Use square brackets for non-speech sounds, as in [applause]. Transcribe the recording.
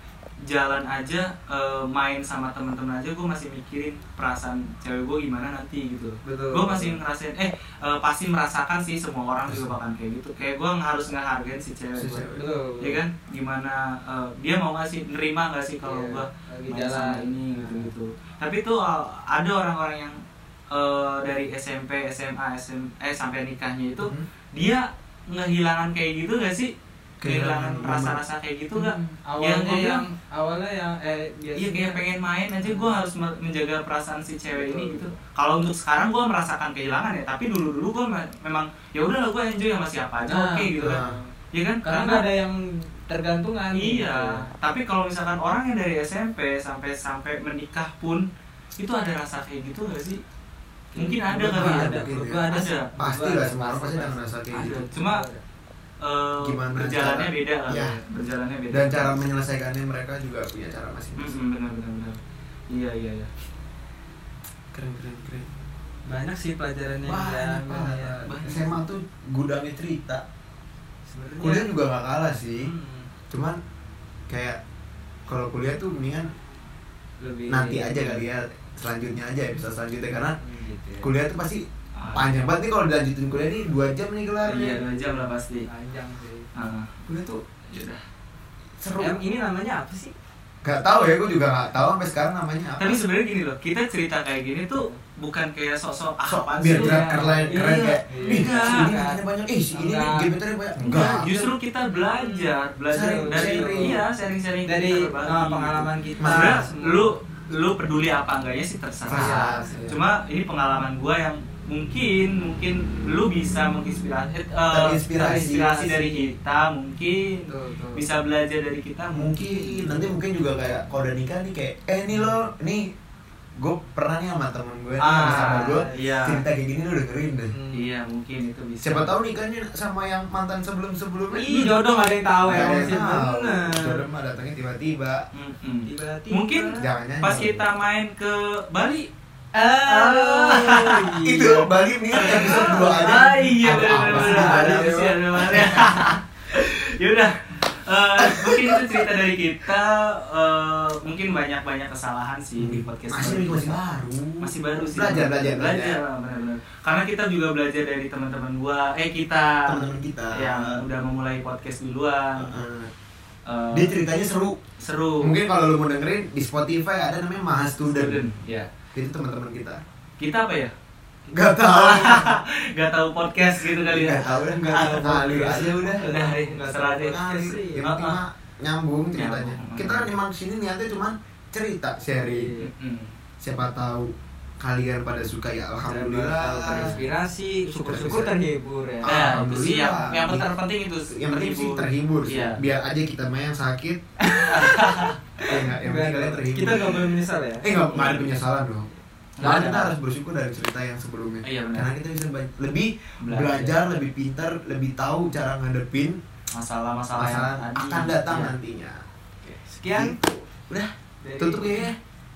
jalan aja eh, main sama teman-teman aja gue masih mikirin perasaan cewek gue gimana nanti gitu Betul. gue masih ngerasain eh eh, pasti merasakan sih semua orang juga bakal kayak gitu kayak gue harus ngehargain si cewek Si gue cewek. Betul. ya kan gimana eh, dia mau nggak sih nerima nggak sih kalau Iya, gua lagi main sama jalan. Nah. ini gitu gitu tapi itu eh, ada orang-orang yang eh, dari SMP SMA SM eh sampai nikahnya itu Hmm. Mhm. dia ngehilangan kayak gitu gak sih kehilangan Kehilangan momen. rasa-rasa kayak gitu gak Hmm, awalnya yang, yang, yang awalnya yang eh Iya kayak pengen main aja gue harus me- menjaga perasaan si cewek ini gitu. Betul. Kalau untuk sekarang gue merasakan kehilangan ya, tapi dulu dulu gue memang ya udah lah gue enjoy sama siapa aja, Nah, oke gitu kan. Ah, nah. Iya kan? karena ada gitu. yang tergantungan iya. Tapi kalau misalkan orang yang dari SMP sampai sampai menikah pun itu ada rasa kayak gitu gak sih? gitu. Mungkin ada Mungkin kali. gitu. ada, mungkin Ada. ya. ada. Pasti lah semua orang pasti ada ngerasa kayak Ada. gitu. Cuma eh, Gimana berjalannya cara- beda lah. Ya. Berjalannya beda. Dan cara menyelesaikannya mereka juga punya cara masing-masing. Mm-mm, benar benar benar. Iya iya iya. keren keren keren banyak sih pelajaran yang Wah, diambil, ya. SMA tuh gudangnya cerita. Sebenarnya- Kuliah juga gak kalah sih. Hmm. Cuman kayak kalau kuliah tuh mendingan lebih nanti aja kali ya selanjutnya aja episode selanjutnya karena Hmm, gitu ya. kuliah tuh pasti panjang banget nih kalau dilanjutin kuliah nih dua jam nih kelar Iya dua jam lah pasti. panjang sih Ah, kuliah tuh yaudah. seru Em, ini namanya apa sih gak tahu ya gue juga gak tahu sampai sekarang namanya apa Tapi sebenarnya gini loh, kita cerita kayak gini tuh bukan kayak sok-sok ah, Sok, apaan biar sih lu?" keren keren keren Iya. kayak ih Enggak. si ini nanya banyak ih si ini nih Iya. Enggak. gebetannya banyak enggak Enggak, justru kita belajar, belajar Hmm. Sharing, dari sharing. ah, iya sharing-sharing dari kita berbagi. eh, pengalaman kita Sebenarnya semua. lu lu peduli apa enggaknya sih terserah. Terserah, sih. Cuma ini pengalaman gua yang mungkin mungkin lu bisa menginspirasi eh, Terinspirasi. terinspirasi dari kita mungkin Betul, betul. bisa belajar dari kita mungkin nanti mungkin juga kayak kalau udah nikah nih kayak eh nih lo nih gue pernah nih sama temen gue nih Ah, sama gue iya. cerita kayak gini lo dengerin deh Hmm. iya mungkin itu bisa siapa tahu nikahnya sama yang mantan sebelum sebelumnya Ih, jodoh gak ada yang tahu ya. Nggak ada yang maksudnya. tahu. Bener. jodoh mah datangnya tiba-tiba Mm-mm. Tiba-tiba. mungkin Jangan nyanyi. pas kita main ke Bali Ah, itu Bali nih episode dua aja iya. ah iya Ada benar-benar ada apa sih Bali, coba? usia ada Bali. [laughs] yaudah eh, mungkin itu cerita dari kita eh, mungkin banyak banyak kesalahan sih di podcast masih kali ini. masih baru masih baru sih belajar belajar belajar, belajar benar-benar. karena kita juga belajar dari teman-teman gua eh kita teman-teman kita yang udah memulai podcast duluan Heeh. Eh, dia ceritanya seru seru mungkin kalau lo mau dengerin di Spotify ada namanya Mahas Student ya itu teman-teman kita kita apa ya Gak tau Gak tahu podcast gitu kali ya Gak tau dan gak tau Ngalir aja udah udah deh terserah deh Ngalir Ah, Yang penting ah. mah nyambung ceritanya Nyambung. Kita emang sini niatnya cuman cerita sharing Mm-mm. Siapa tahu kalian pada suka ya Alhamdulillah Alhamdulillah terinspirasi, syukur-syukur Bisa. terhibur ya. Nah, Ah. itu sih yang, Alhamdulillah. yang terpenting itu Yang penting sih terhibur. terhibur sih Iya. Biar aja kita main yang [laughs] sakit Ya enggak, yang penting kalian terhibur Kita gak boleh menyesal ya. Eh nggak nggak ada penyesalan dong. Nggak Malah ada. kita harus bersyukur dari cerita yang sebelumnya. Iya, benar. Karena kita bisa ba- lebih Belajar. belajar, lebih pintar, lebih tahu cara ngadepin masalah-masalah yang masalah tadi. akan datang Iya. nantinya. Sekian. Gitu. Udah, Dari- tutup ya.